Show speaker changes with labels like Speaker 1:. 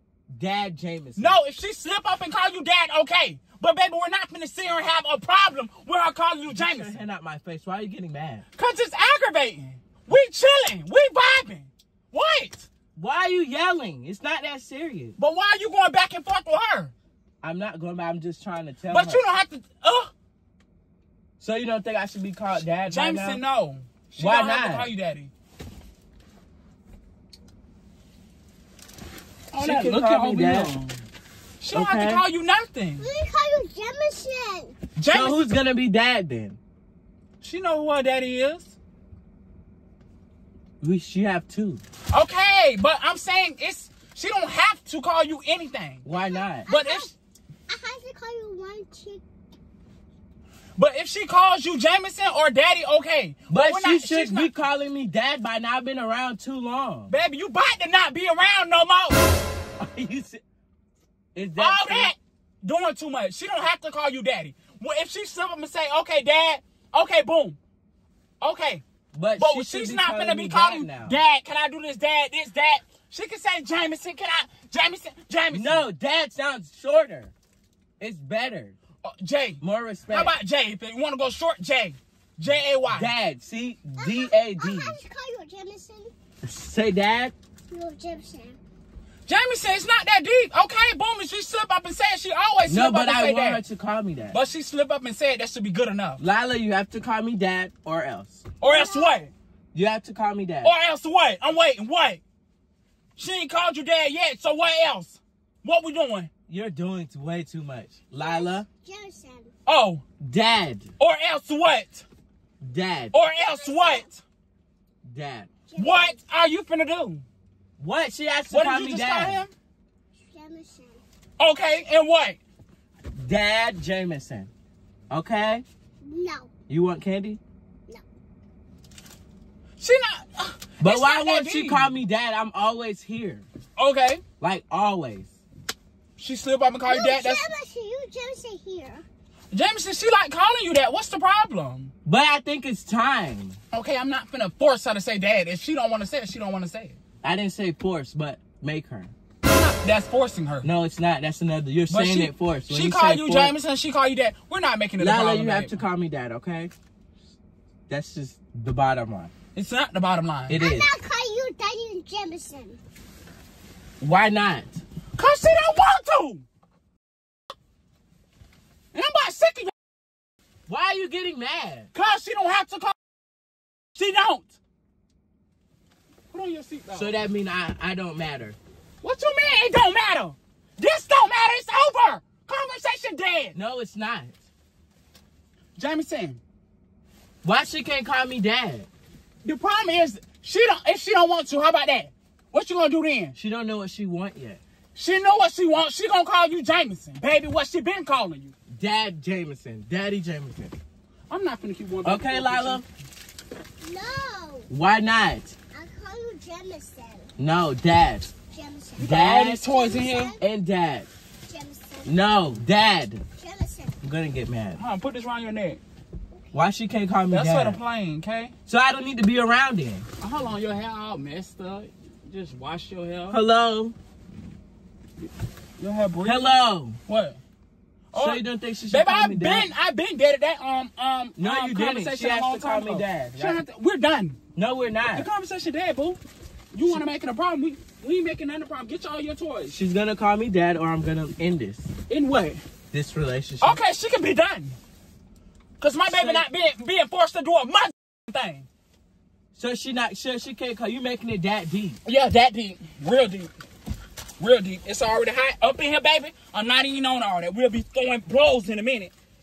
Speaker 1: Dad Jameson.
Speaker 2: No, if she slip up and call you dad, okay. But baby, we're not gonna here and have a problem with her calling you
Speaker 1: Get your
Speaker 2: Jameson.
Speaker 1: hand out my face. Why are you getting mad?
Speaker 2: Cause it's aggravating. We chilling. We vibing. What?
Speaker 1: Why are you yelling? It's not that serious.
Speaker 2: But why are you going back and forth with her?
Speaker 1: I'm not going back. I'm just trying to tell
Speaker 2: But
Speaker 1: her.
Speaker 2: you don't have to. Uh,
Speaker 1: So you don't think I should be called dad by
Speaker 2: Jameson,
Speaker 1: now?
Speaker 2: no. She
Speaker 1: Why
Speaker 2: don't have to call you daddy. Oh,
Speaker 1: She
Speaker 2: that
Speaker 1: can
Speaker 2: look
Speaker 1: call me
Speaker 2: over
Speaker 1: dad.
Speaker 2: here. She don't have to call you nothing.
Speaker 3: Let me call you Jameson.
Speaker 1: So who's gonna be dad then?
Speaker 2: she know who her daddy is.
Speaker 1: We she have two.
Speaker 2: Okay, but I'm saying it's she don't have to call you anything.
Speaker 1: Why not?
Speaker 2: But if
Speaker 3: I call you one chick.
Speaker 2: but if she calls you Jameson or Daddy, okay.
Speaker 1: But
Speaker 2: we're
Speaker 1: she
Speaker 2: not-
Speaker 1: should be
Speaker 2: not-
Speaker 1: calling me dad by now. I've been around too long.
Speaker 2: baby. You about to not be around no more.
Speaker 1: you see, is
Speaker 2: All
Speaker 1: that
Speaker 2: that doing too much. She don't have to call you Daddy. Well, if she slip up and say, "Okay, Dad," okay, boom, okay.
Speaker 1: But,
Speaker 2: But
Speaker 1: she
Speaker 2: she's not gonna be
Speaker 1: dad
Speaker 2: calling
Speaker 1: now.
Speaker 2: Dad. Can I do this, Dad? This, Dad. She can say Jameson. Can I, Jameson? Jameson.
Speaker 1: No, dad sounds shorter. It's better.
Speaker 2: Uh, J.
Speaker 1: More respect.
Speaker 2: How about Jay? If you want to go short, Jay. J A Y.
Speaker 1: dad? See,
Speaker 3: I
Speaker 1: D
Speaker 3: have-
Speaker 1: A D.
Speaker 3: I have to call you Jameson.
Speaker 1: Say dad.
Speaker 3: You're Jameson.
Speaker 2: Jameson, it's not that deep. Okay, boom. If she slip up and said she always
Speaker 1: No,
Speaker 2: slip
Speaker 1: but
Speaker 2: up and
Speaker 1: I
Speaker 2: say
Speaker 1: want her
Speaker 2: that.
Speaker 1: to call me that.
Speaker 2: But she slip up and said. That should be good enough.
Speaker 1: Lylah, you have to call me dad or else.
Speaker 2: Or else uh-huh. what?
Speaker 1: You have to call me dad.
Speaker 2: Or else what? I'm waiting. What? She ain't called you dad yet. So what else? What we doing?
Speaker 1: You're doing way too much. Lylah,
Speaker 3: Jameson.
Speaker 2: Oh,
Speaker 1: dad,
Speaker 2: or else what?
Speaker 1: dad,
Speaker 2: Or else what?
Speaker 1: dad.
Speaker 2: What are you finna do?
Speaker 1: What? She has to
Speaker 2: What
Speaker 1: call
Speaker 2: did
Speaker 1: me
Speaker 2: you just call
Speaker 1: dad.
Speaker 2: him?
Speaker 3: Jameson.
Speaker 2: Okay, and what?
Speaker 1: Dad Jameson. Okay?
Speaker 3: No.
Speaker 1: You want candy? No.
Speaker 2: She not.
Speaker 1: Uh,
Speaker 2: but
Speaker 1: why
Speaker 2: not
Speaker 1: won't she call me dad? I'm always here.
Speaker 2: Okay,
Speaker 1: Like always.
Speaker 2: She slip up and call you
Speaker 3: you
Speaker 2: dad. That's
Speaker 3: Jameson. You Jameson here.
Speaker 2: Jameson. She like calling you that. What's the problem?
Speaker 1: But I think it's time.
Speaker 2: Okay, I'm not finna force her to say dad. If she don't want to say it, she don't want to say it.
Speaker 1: I didn't say force, but make her.
Speaker 2: That's forcing her.
Speaker 1: No, it's not. That's another. You're
Speaker 2: But
Speaker 1: saying
Speaker 2: she,
Speaker 1: it force. When
Speaker 2: she
Speaker 1: you
Speaker 2: call you
Speaker 1: force-
Speaker 2: Jameson. She call you dad. We're not making it a
Speaker 1: Lala,
Speaker 2: problem.
Speaker 1: you have to call me dad, okay? That's just the bottom line.
Speaker 2: It's not the bottom line.
Speaker 1: It
Speaker 3: I'm
Speaker 1: is.
Speaker 3: not calling you Daddy and Jameson.
Speaker 1: Why not?
Speaker 2: Cause she don't want to. And I'm about sick of you.
Speaker 1: Why are you getting mad?
Speaker 2: Cause she don't have to call. She don't. Put on your seatbelt.
Speaker 1: So that mean I I don't matter.
Speaker 2: What you mean? It don't matter. This don't matter. It's over. Conversation dead.
Speaker 1: No, it's not.
Speaker 2: Jamison,
Speaker 1: Why she can't call me dad?
Speaker 2: the problem is she don't. If she don't want to, how about that? What you gonna do then?
Speaker 1: She don't know what she want yet.
Speaker 2: She know what she wants. She gonna call you Jameson, baby. What she been calling you?
Speaker 1: Dad Jameson. Daddy Jameson.
Speaker 2: I'm not finna keep one.
Speaker 1: Okay, Lylah?
Speaker 3: No.
Speaker 1: Why not?
Speaker 3: I call you Jemison.
Speaker 1: No, dad.
Speaker 3: Jemison.
Speaker 2: got all
Speaker 1: Dad
Speaker 2: these toys in here.
Speaker 1: and dad.
Speaker 3: Jemison.
Speaker 1: No, dad.
Speaker 3: Jemison.
Speaker 1: I'm gonna get mad.
Speaker 2: Huh, put this around your neck.
Speaker 1: Why she can't call me
Speaker 2: That's for the
Speaker 1: dad?
Speaker 2: plane, okay?
Speaker 1: So I don't need to be around then.
Speaker 2: Hold on, your hair all messed up. Just wash your hair.
Speaker 1: Hello?
Speaker 2: Your hair breathe.
Speaker 1: Hello?
Speaker 2: What?
Speaker 1: So
Speaker 2: Oh,
Speaker 1: you don't think she should
Speaker 2: Baby,
Speaker 1: call
Speaker 2: I've
Speaker 1: me
Speaker 2: been,
Speaker 1: dad?
Speaker 2: I've been dead at that um um.
Speaker 1: No,
Speaker 2: um,
Speaker 1: you didn't.
Speaker 2: conversation
Speaker 1: She
Speaker 2: a
Speaker 1: has
Speaker 2: long
Speaker 1: to call
Speaker 2: time
Speaker 1: me dad.
Speaker 2: She to- we're done.
Speaker 1: No, we're not.
Speaker 2: The conversation dead, boo. You want to make it a problem? We we ain't making none of problem. Get you all your toys.
Speaker 1: She's gonna call me dad or I'm gonna end this.
Speaker 2: In what?
Speaker 1: This relationship.
Speaker 2: Okay, she can be done. Cause my baby
Speaker 1: Say-
Speaker 2: not being being forced to do a mother thing.
Speaker 1: So she not sure she can't call you making it that deep.
Speaker 2: Yeah, that deep, real deep, real deep. It's already hot up in here, baby. I'm not even on all that. We'll be throwing blows in a minute.